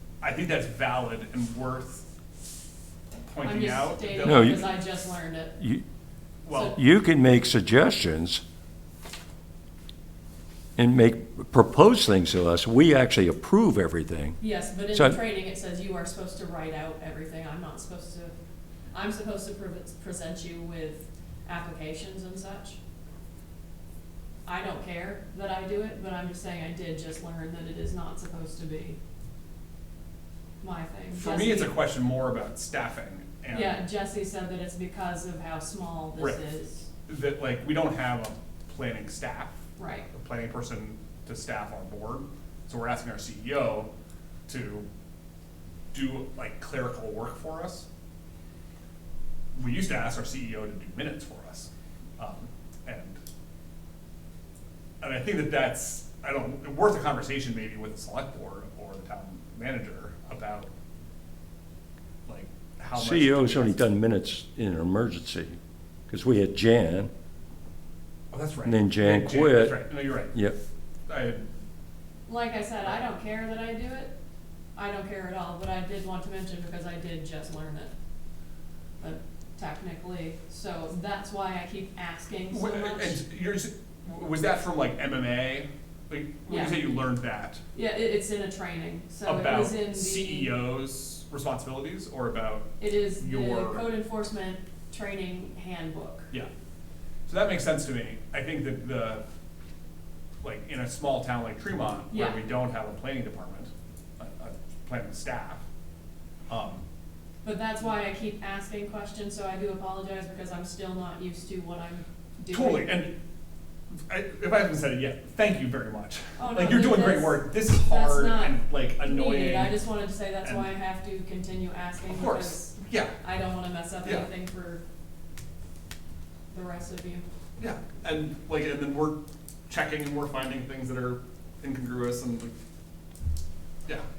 I think that's valid and worth I'm pointing just out. stating No, you- because I just learned it. You, Well, you can make suggestions and make, propose things to us. We actually approve everything. Yes, but in So- the training, it says you are supposed to write out everything, I'm not supposed to, I'm supposed to pre- present you with applications and such. I don't care that I do it, but I'm just saying I did just learn that it is not supposed to be my thing. For me, it's a Jesse- question more about staffing and. Yeah, Jesse said that it's because of how small this Right. is, that like, we don't have a planning staff, right, a planning person to staff our board. So we're asking our CEO to do like clerical work for us. We used to ask our CEO to do minutes for us. Um, and, and I think that that's, I don't, worth a conversation maybe with the select board or the town manager about like how much. do we CEO's E only ask- done minutes in an emergency, because we had Jan. Oh, that's right. And then Jan That's quit. right. No, you're right. Yep. I had like I said, I don't care that I do it, I don't care at all, but I did want to mention because I did just learn it. But technically, so that's why I keep asking so Wha- much. And yours, was that from like MMA? Like, when Yeah. you say you learned that, Yeah, it, it's in a training, so it about E was in the. CEO's responsibilities or about, It is the your- code enforcement training handbook. yeah. So that makes sense to me. I think that the, like, in a small town like Tremont, where Yeah. we don't have a planning department, a, a planning staff, um, But that's why I keep asking questions, so I do apologize because I'm still not used to what I'm doing. totally, and I, if I haven't said it yet, thank you very much. Oh, no, Like, you're that- doing great that's- work. This is that's hard not and like annoying. Needed, I just wanted to say that's and- why I have to continue asking Of because course, yeah. I don't wanna mess up Yeah. anything for the rest of you. Yeah, and like, and then we're checking and we're finding things that are incongruous and like, yeah,